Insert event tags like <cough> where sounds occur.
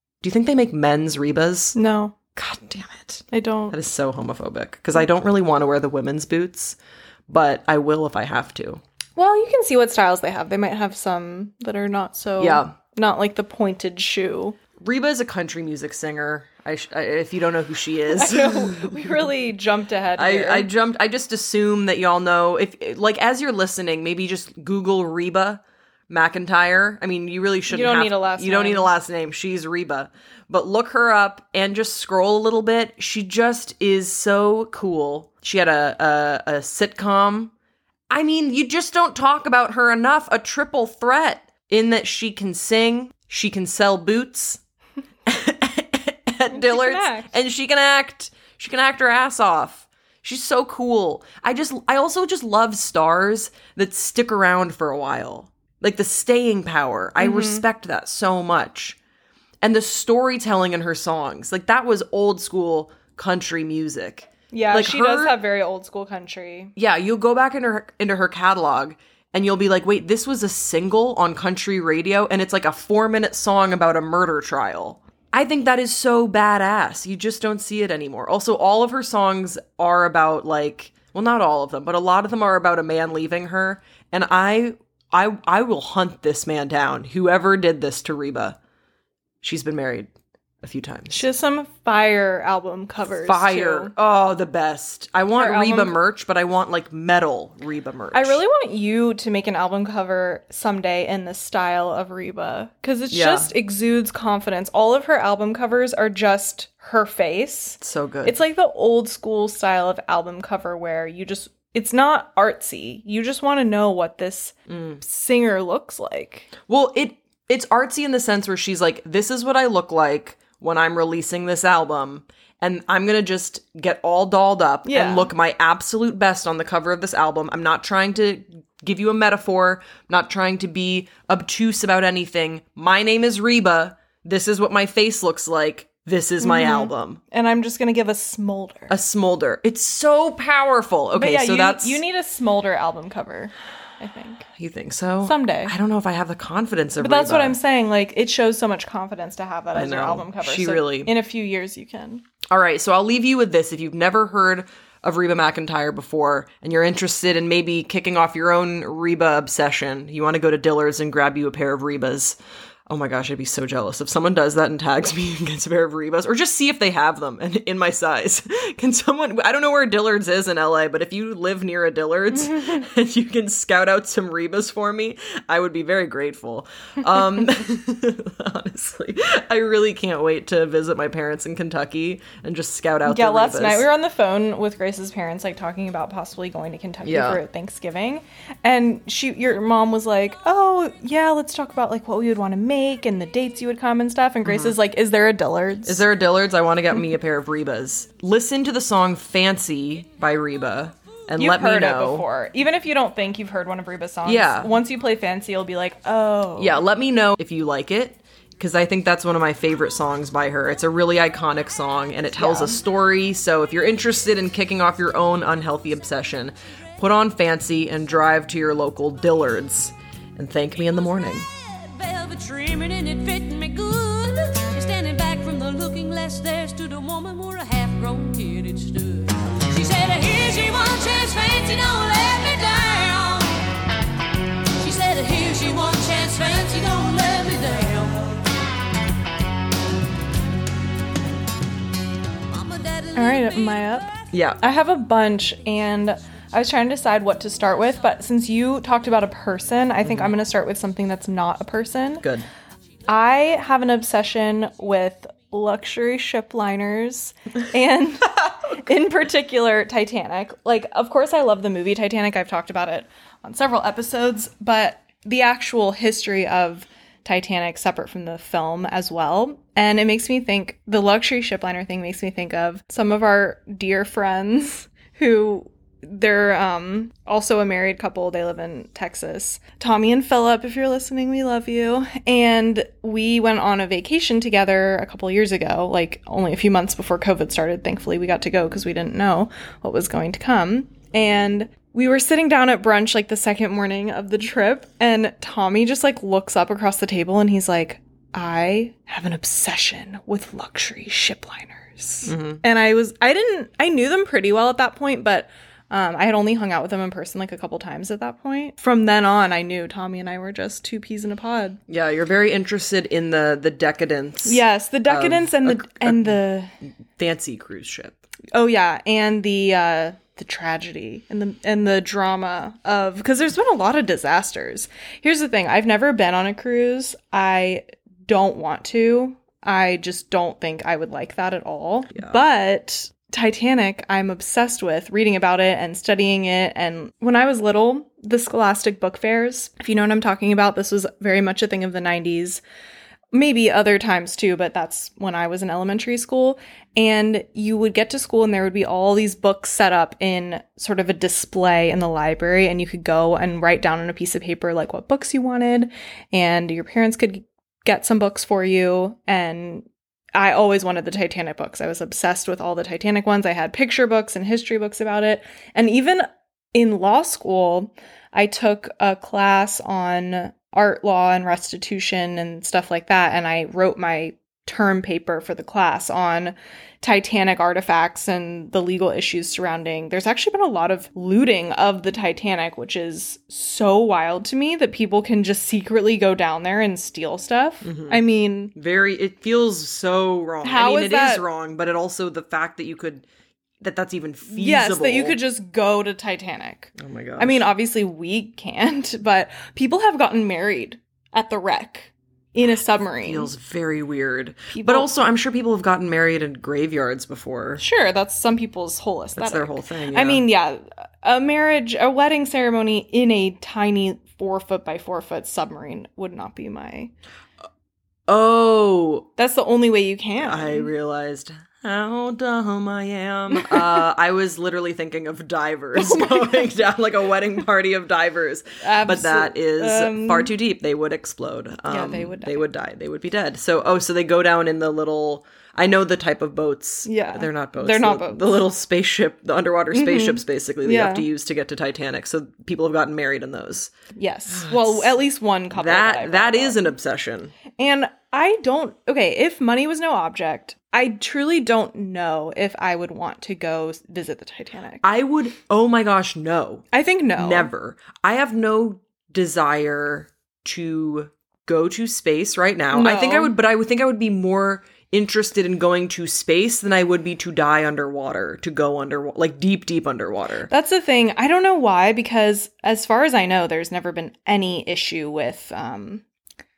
Do you think they make men's Rebas? No, God damn it. I don't. That is so homophobic because I don't really want to wear the women's boots, but I will if I have to. Well, you can see what styles they have. They might have some that are not so. Yeah. Not like the pointed shoe. Reba is a country music singer. I, sh- I if you don't know who she <laughs> is, we really jumped ahead. I. I jumped. I just assume that y'all know. If like as you're listening, maybe just Google Reba McEntire. I mean, you really shouldn't. You don't have- need a last You don't name. need a last name. She's Reba, but look her up and just scroll a little bit. She just is so cool. She had a a, a sitcom. I mean, you just don't talk about her enough. A triple threat in that she can sing, she can sell boots <laughs> at Dillard's, act. and she can act. She can act her ass off. She's so cool. I just, I also just love stars that stick around for a while. Like the staying power. I Mm-hmm. respect that so much. And the storytelling in her songs. Like that was old school country music. yeah, like she her- does have very old school country. Yeah, you'll go back into her into her catalog and you'll be like, wait, this was a single on country radio, and it's like a four minute song about a murder trial. I think that is so badass. You just don't see it anymore. Also, all of her songs are about like, well, not all of them, but a lot of them are about a man leaving her. And I, I, I will hunt this man down. Whoever did this to Reba, she's been married a few times. She has some fire album covers. Fire. too. Oh, the best. I want Her Reba album- merch, but I want like metal Reba merch. I really want you to make an album cover someday in the style of Reba because it Yeah. just exudes confidence. All of her album covers are just her face. so good. It's like the old school style of album cover where you just it's not artsy. You just want to know what this Mm. singer looks like. well, it it's artsy in the sense where she's like, this is what I look like when I'm releasing this album. And I'm gonna just get all dolled up Yeah. and look my absolute best on the cover of this album. I'm not trying to give you a metaphor, I'm not trying to be obtuse about anything. My name is Reba. This is what my face looks like. This is my Mhm. album. And I'm just gonna give a smolder. A smolder. It's so powerful. Okay, yeah, so you, that's you need a smolder album cover, I think. you think so? Someday. I don't know if I have the confidence of But that's what I'm saying. Like, it shows so much confidence to have that I as your album cover. She So really- In a few years, you can. All right, so I'll leave you with this. If you've never heard of Reba McEntire before and you're interested in maybe kicking off your own Reba obsession, you want to go to Dillard's and grab you a pair of Rebas. Oh my gosh, I'd be so jealous if someone does that and tags me <laughs> and gets a pair of Rebas, or just see if they have them and in my size. <laughs> Can someone? I don't know where Dillard's is in LA, but if you live near a Dillard's <laughs> and you can scout out some Rebas for me, I would be very grateful. Um, honestly, I really can't wait to visit my parents in Kentucky and just scout out. Yeah, last night we were on the phone with Grace's parents, like talking about possibly going to Kentucky Yeah. for Thanksgiving, and she, your mom was like, "Oh yeah, let's talk about like what we would want to make and the dates you would come and stuff." And Grace is like, "Is there a Dillard's?" Mm-hmm. Is there a Dillard's? I want to get me a pair of Rebas. Listen to the song "Fancy" by Reba and You've let me heard it know. before, even if you don't think you've heard one of Reba's songs. Yeah. Once you play Fancy, you'll be like, "Oh, Yeah, let me know if you like it because I think that's one of my favorite songs by her. It's a really iconic song and it tells Yeah. a story. So if you're interested in kicking off your own unhealthy obsession, put on Fancy and drive to your local Dillard's and thank me in the morning. Velvet trimming and it fitting me good. And standing back from the looking glass, there stood a woman where a half-grown kid had stood. She said, "Here's your one chance, fancy, don't let me down." She said, "Here's your one chance, fancy, don't let me down." Mama, Daddy, All right, am I up? Yeah. I have a bunch, and I was trying to decide what to start with. But since you talked about a person, I think I'm mm-hmm. going to start with something that's not a person. Good. I have an obsession with luxury ship liners and <laughs> in particular Titanic. Like of course I love the movie Titanic. I've talked about it on several episodes, but the actual history of Titanic separate from the film as well. And it makes me think the luxury ship liner thing makes me think of some of our dear friends who they're um also a married couple. They live in texas. Tommy and philip if you're listening we love you. And we went on a vacation together a couple years ago like only a few months before covid started. Thankfully we got to go because we didn't know what was going to come. And we were sitting down at brunch like the second morning of the trip and tommy just like looks up across the table and he's like i have an obsession with luxury ship liners and i was i didn't i knew them pretty well at that point but um, I had only hung out with them in person like a couple times at that point. From then on, I knew Tommy and I were just two peas in a pod. Yeah, you're very interested in the the decadence. Yes, the decadence and the and the Fancy cruise ship. oh yeah, and the uh the tragedy and the and the drama of because there's been a lot of disasters. Here's the thing, I've never been on a cruise. I don't want to. I just don't think I would like that at all. But Titanic, I'm obsessed with reading about it and studying it. And when I was little, the Scholastic book fairs, if you know what I'm talking about, this was very much a thing of the 90s maybe other times too, but that's when I was in elementary school. And you would get to school and there would be all these books set up in sort of a display in the library, and you could go and write down on a piece of paper like what books you wanted, and your parents could get some books for you. And I always wanted the Titanic books. I was obsessed with all the Titanic ones. I had picture books and history books about it. And even in law school, I took a class on art law and restitution and stuff like that. And I wrote my term paper for the class on Titanic artifacts and the legal issues surrounding. There's actually been a lot of looting of the Titanic, which is so wild to me that people can just secretly go down there and steal stuff. Mm-hmm. I mean, Very it feels so wrong. How I mean is it is that- wrong, but it also the fact that you could that that's even feasible. yes, that you could just go to Titanic. Oh my god. I mean, obviously we can't, <laughs> but people have gotten married at the wreck in a <sighs> submarine. feels very weird. People- but also I'm sure people have gotten married in graveyards before. Sure, that's some people's whole aesthetic. That's their whole thing. I mean, yeah, a marriage, a wedding ceremony in a tiny four foot by four foot submarine would not be my. Oh, That's the only way you can. I realized. How dumb I am. <laughs> Uh, I was literally thinking of divers Oh going <laughs> down like a wedding party of divers. But that is um, far too deep. They would explode. Um, Yeah, they would They die. would die. They would be dead. So, oh, so they go down in the little. I know the type of boats. Yeah. they're not boats. They're not The- boats. The little spaceship, the underwater spaceships, basically that you have to use to get to Titanic. So people have gotten married in those. Yes. Well, at least one couple. That that read is an obsession. And I don't, okay, if money was no object, I truly don't know if I would want to go visit the Titanic. I would. Oh my gosh, no. I think no. Never. I have no desire to go to space right now. I think I would, but I would think I would be more interested in going to space than I would be to die underwater, to go under, like deep, deep underwater. That's the thing. I don't know why, because as far as I know, there's never been any issue with um,